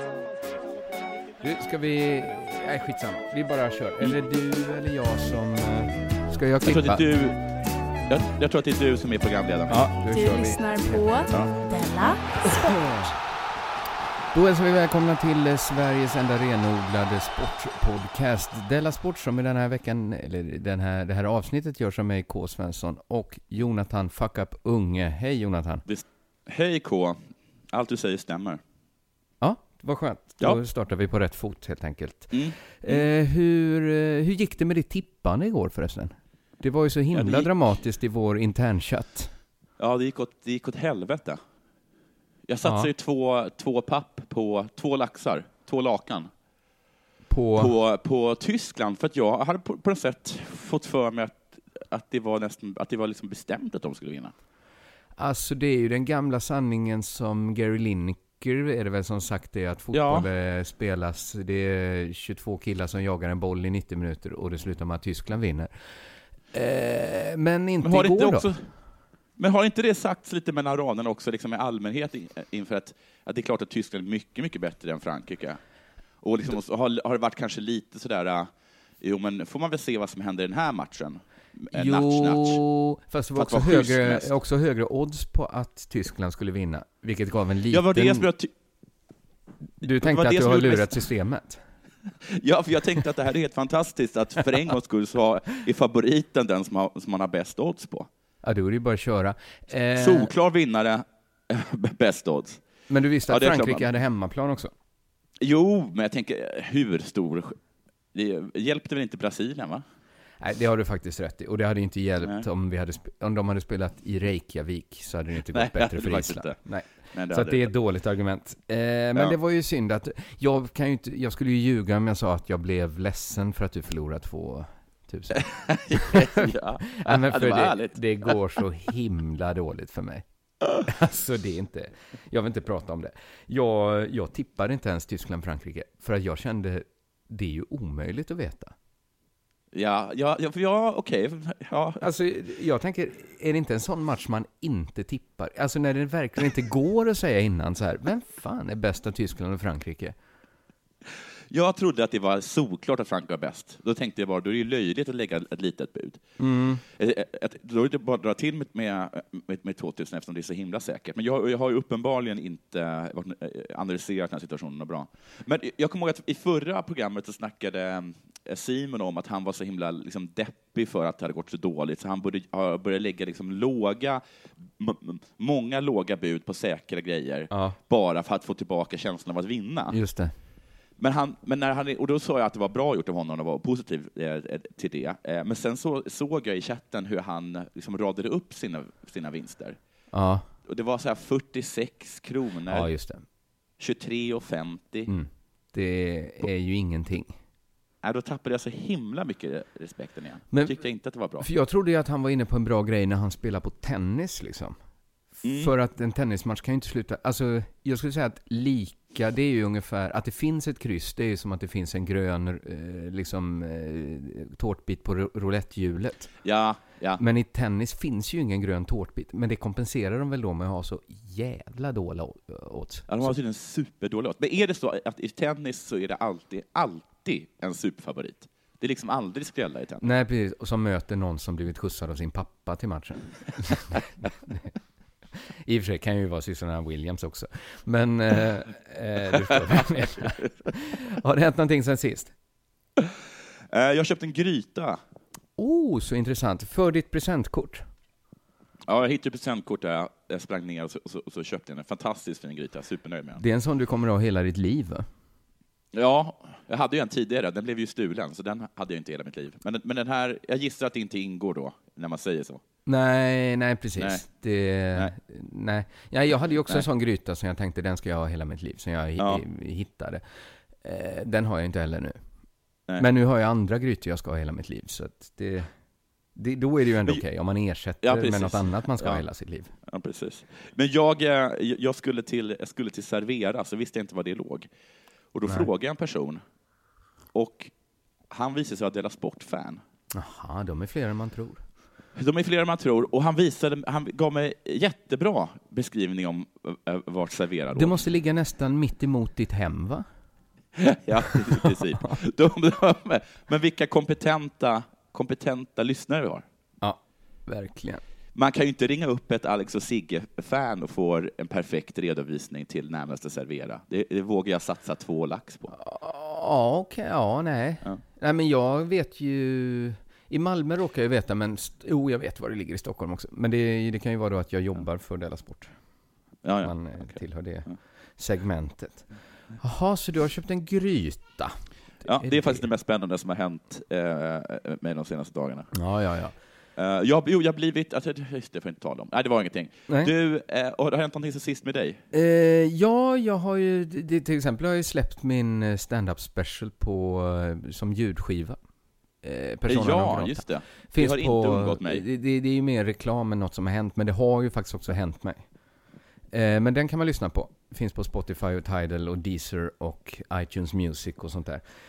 Du, ska vi... Nej, skitsamma. Vi bara kör. Eller du eller jag som... eh, Ska jag Jag tror, klippa? att det är du, jag, jag tror att det är du som är programledare. Ja, Du kör vi. lyssnar på Della Sport. Då hälsar vi välkomna till eh, Sveriges enda renodlade sportpodcast Della Sport som i den här veckan, eller den här, det här avsnittet görs av mig, K. Svensson och Jonathan Fuck Up Unge. Hej Jonathan! Hej K, allt du säger stämmer. Ja, vad skönt. Ja. Då startar vi på rätt fot helt enkelt. Mm. Eh, hur, eh, hur gick det med ditt tippande igår förresten? Det var ju så himla Ja, gick- dramatiskt i vår internchatt. Ja, det gick åt, det gick åt helvete. Jag satsade Ja. ju två, två papp på två laxar, två lakan, På, på, på Tyskland för att jag hade på, på något sätt fått för mig att, att det var, nästan, att det var liksom bestämt att de skulle vinna. Alltså det är ju den gamla sanningen som Gary Lineker är det väl som sagt det att fotboll eh, spelas, det är 22 killar som jagar en boll i 90 minuter och det slutar med att Tyskland vinner. Eh, men inte Men har, igår inte då? också, men har inte det sagts lite mellan raderna också, liksom i allmänhet, in- inför att, att det är klart att Tyskland är mycket, mycket bättre än Frankrike? Och liksom, har, har det varit kanske lite sådär, äh, jo men får man väl se vad som händer i den här matchen? Eh, Natch, natch. Jo, fast det var också högre, mest. också högre odds på att Tyskland skulle vinna, vilket gav en liten... Ja, var det som jag Du tänkte att det du har lurat systemet? ja, för jag tänkte att det här är helt fantastiskt, att för en gångs skull så är favoriten den som, har, som man har bäst odds på. Ja, då är det ju bara att köra. Eh, Solklar vinnare, bäst odds. men du visste Ja, att klart Frankrike man- hade hemmaplan också? Jo, men jag tänker, hur stor... Det hjälpte väl inte Brasilien, va? Nej, det har du faktiskt rätt i. Och det hade inte hjälpt Nej. om, vi hade om de hade spelat i Reykjavik så hade det inte gått Nej, det bättre för det Island. inte. Nej. Men Så hade att det är ett dåligt argument. Eh, men Ja. det var ju synd att, jag kan ju inte, jag skulle ju ljuga om jag sa att jag blev ledsen för att du förlorade 2000. ja, Ja, men det för var det, härligt. det går så himla dåligt för mig. Alltså det är inte, jag vill inte prata om det. Jag, jag tippade inte ens Tyskland-Frankrike, för att jag kände, det är ju omöjligt att veta. Ja, ja, ja, ja okej. Ja. Alltså, jag tänker, är det inte en sån match man inte tippar? Alltså när det verkligen inte går att säga innan så här, vem fan är bäst av Tyskland och Frankrike? Jag trodde att det var solklart att Frankrike var bäst. Då tänkte jag bara, då är det ju löjligt att lägga ett litet bud. Mm. Eh, eh, att- Då är det bara att dra till med, med, med, med 2000 eftersom det är så himla säkert. Men jag, jag har ju uppenbarligen inte eh, analyserat den här situationen bra. Men jag kommer ihåg att i förra programmet så snackade Simon om att han var så himla liksom, deppig för att det hade gått så dåligt, så han började, ja, började lägga liksom, låga, många låga bud på säkra grejer, Ja, bara för att få tillbaka känslan av att vinna. just det. Men han, men när han, och då sa jag att det var bra gjort av honom och var positiv eh, till det. Eh, men sen så, såg jag i chatten hur han liksom radade upp sina, sina vinster. Ja, Och det var så här 46 kronor, ja just det. 23,50. Mm. Det är ju ingenting. Äh, då tappade jag så himla mycket respekten igen. Men- tyckte jag inte att det var bra. För jag trodde ju att han var inne på en bra grej när han spelar på tennis liksom. Mm. För att en tennismatch kan ju inte sluta, alltså jag skulle säga att lika, det är ju ungefär, att det finns ett kryss, det är ju som att det finns en grön eh, liksom eh, tårtbit på ro- roulettehjulet. Ja, ja. Men i tennis finns ju ingen grön tårtbit, men det kompenserar de väl då med att ha så jävla dåliga odds. ja de har tydligen superdålig låt. Men är det så att i tennis så är det alltid, alltid en superfavorit? Det är liksom aldrig skrälla i tennis. Nej, precis. Och som möter någon som blivit skjutsad av sin pappa till matchen. I och för sig kan ju vara systrarna Williams också. Men eh, eh, du förstår vad jag menar. Har det hänt någonting sen sist? Eh, jag köpte en gryta. Oh, så intressant. För ditt presentkort. Ja, jag hittade presentkort där jag- jag sprang ner och så, och så, och så köpte jag en fantastiskt fin gryta. Supernöjd med den. Det är en sån du kommer att ha hela ditt liv, va? Ja, jag hade ju en tidigare, den blev ju stulen, så den hade jag inte hela mitt liv. Men, men den här, jag gissar att det inte ingår då, när man säger så. Nej, nej precis. Nej. Det, nej. Nej. Ja, jag hade ju också Nej. en sån gryta som jag tänkte den ska jag ha hela mitt liv, som jag Ja. hittade. Eh, den har jag inte heller nu. Nej. Men nu har jag andra grytor jag ska ha hela mitt liv, så det, det, då är det ju ändå okej om man ersätter Ja, med något annat man ska ha Ja. hela sitt liv. Ja, precis. Men jag, eh, jag, skulle till, jag skulle till Servera, så visste jag inte var det låg. Och då Nej. frågade jag en person, och han visade sig vara Della Sport-fan. Jaha, de är fler än man tror. De är fler än man tror, och han, visade, han gav mig jättebra beskrivning om äh, vart servera Det måste ligga nästan mitt emot ditt hem, va? ja, i princip. De, de, men vilka kompetenta, kompetenta lyssnare vi har. Ja, verkligen. Man kan ju inte ringa upp ett Alex och Sigge-fan och få en perfekt redovisning till närmaste servera. Det, det vågar jag satsa två lax på. Ja, okej, okay, ja, nej. Ja. Nej, men jag vet ju... I Malmö råkar jag veta, men jo, jag vet var det ligger i Stockholm också. Men det, det kan ju vara då att jag jobbar för Della Sport. Ja, ja. Man okay. tillhör det segmentet. Jaha, så du har köpt en gryta? Ja, det är, det faktiskt det mest spännande som har hänt eh, med de senaste dagarna. Ja, ja, ja. Uh, jag, jo, jag har blivit... Alltså, det får jag inte tala om. Nej, det var ingenting. Nej. Du, uh, har det hänt någonting sen sist med dig? Uh, ja, jag har ju... Det, till exempel har jag släppt min stand-up special på, som ljudskiva. Persona ja, just det. Finns det har på, inte undgått mig. Det, det, är ju mer reklam än något som har hänt, men det har ju faktiskt också hänt mig. men den kan man lyssna på. Finns på Spotify och Tidal och Deezer och iTunes Music och sånt där.